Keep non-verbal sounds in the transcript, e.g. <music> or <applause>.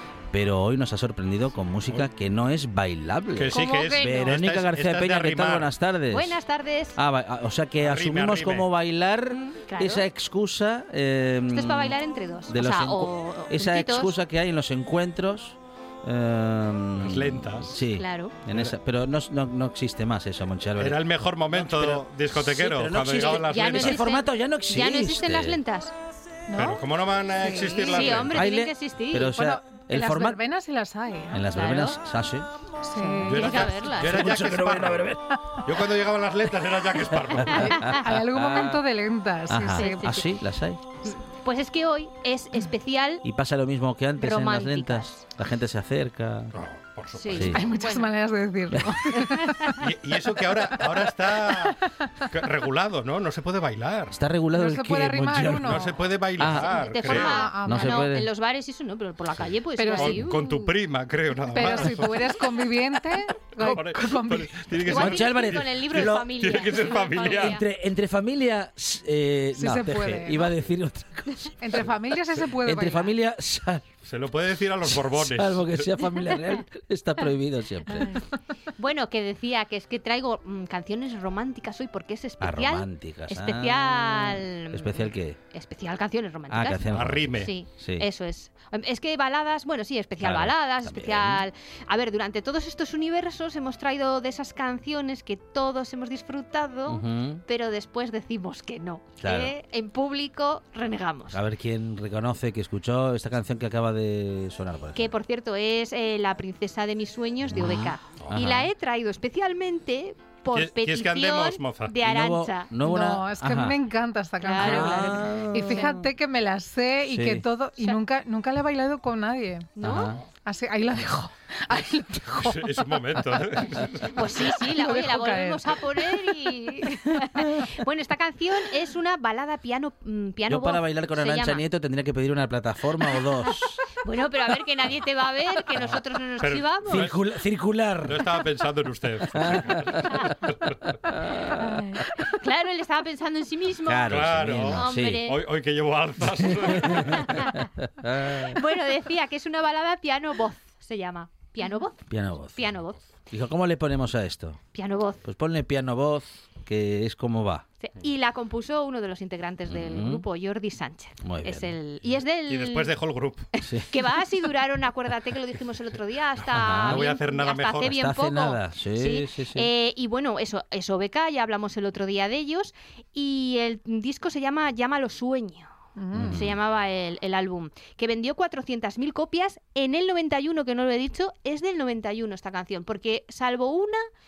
Pero hoy nos ha sorprendido con música que no es bailable. Que sí ¿Cómo que es. que no? Esta Verónica es- García esta es de Peña, ¿qué tal? arrimar. Buenas tardes. Buenas tardes. Ah, va- ah, o sea que Arrime, asumimos arrime. como bailar claro. esa excusa. em, Esto es para bailar entre dos. de o los sea, encu- o, o esa juntitos. excusa que hay en los encuentros. eh, Las lentas. Sí. Claro. En esa, pero no, no, no existe más eso, Monchi Álvarez. Era el mejor momento pero- discotequero, sí, pero no cuando existe- llegaban las ya no lentas. Ese existe- formato ya no existe. Ya no existen las lentas. ¿No? Pero ¿cómo no van a existir las sí, lentas? hombre, Hay tienen le- que existir. Pero, o sea, bueno, en el las formato. verbenas sí las hay. ¿eh? En las Claro. verbenas, ah, sí. Sí. Yo Tiene era que Jack- haberlas. Yo era Hace Jack Sparrow. Yo cuando llegaban las letras era <laughs> Jack Sparrow. Hay algún momento de lentas. sí, Ah, Ajá. sí. sí, Ah, sí. sí, las hay. Pues es que hoy es especial. Y pasa lo mismo que antes en las Románticas. lentas. La gente se acerca. No, Ah, por Sí. supuesto. Hay muchas Bueno. maneras de decirlo. <laughs> Y, y eso que ahora, ahora está que- regulado, ¿no? No se puede bailar. Está regulado No el se que puede arrimar uno. No se puede bailar. De creo. forma. Ah, No se puede. en los bares y eso no, pero por la calle pues. Pero sí, sí. Con, <laughs> con tu prima, creo, nada Pero más. si tú <laughs> eres conviviente, con- Por- con- por- tiene que Igual ser- tiene que Moncho ir Álvarez, con el libro de lo- familia. tiene que ser sí, de familiar. Entre, entre familias. eh, Sí no, se deje, puede, ¿no? Iba a decir otra cosa. entre familias ese puede Entre bailar. familias, sal- Se lo puede decir a los borbones. salvo que sea familia real, está prohibido siempre. Bueno, que decía que es que traigo mm, canciones románticas hoy porque es A especial. románticas. ah. Especial. ¿Especial qué? Especial canciones Ah, románticas. que hacen Arrime. Sí, Sí. eso es. Es que baladas, bueno, sí, especial Claro, baladas, también. especial... A ver, durante todos estos universos hemos traído de esas canciones que todos hemos disfrutado, Ujú. pero después decimos que no. Claro. ¿eh? En público renegamos. A ver quién reconoce que escuchó esta canción que acaba de sonar. por Que ejemplo. por cierto es eh, La princesa de mis sueños de ODK. Y Ah, Ajá. la he traído especialmente por ¿Quieres- quieres que petición andemos, moza? de Y no hubo- Arancha. no hubo una- No, es que a Ajá. mí me encanta esta Claro, canción. claro. Y fíjate que me la sé y Sí. que todo. Y O sea- nunca, nunca la he bailado con nadie. ¿No? Ajá. Así, ahí la dejo. Ahí la dejo. Es, es un momento. ¿eh? <laughs> Pues sí, <laughs> sí, la, Lo oye, la dejo caer. volvemos a poner y... <laughs> bueno, esta canción es una balada piano mm, piano Yo para voz, bailar con se Arancha llama. Nieto tendría que pedir una <laughs> plataforma o dos. Ah. Bueno, pero a ver que nadie te va a ver, que nosotros no nos Pero- chivamos. Sí. Circula- No circular. estaba pensando en <laughs> usted. Ah, Claro, él estaba pensando en sí mismo. Claro, Claro. sí, mismo, sí. Hombre. Hoy, hoy que llevo alzas. Ah. Bueno, decía que es una balada piano voz, se llama. Piano voz. Piano voz. Piano voz. Dijo, ¿cómo le ponemos a esto? Piano voz. Pues ponle piano voz, que es como va. Sí, Y la compuso uno de los integrantes del Ujú. grupo, Jordi Sánchez. Mm. Muy Es bien. el, y es del. Y después dejó pues el grupo. Sí. Que va así duraron, acuérdate que lo dijimos el otro día, hasta. Ajá. No voy a bien- hacer nada hasta mejor. Hace bien Hasta hace poco. nada. Sí, sí, sí. Eh, y bueno, eso, eso beca, ya hablamos el otro día de ellos. Y el disco se llama Llámalo Sueño. Mm. Se llamaba el, el álbum, que vendió 400.000 copias en el 91, que no lo he dicho, es del 91 esta canción, porque salvo una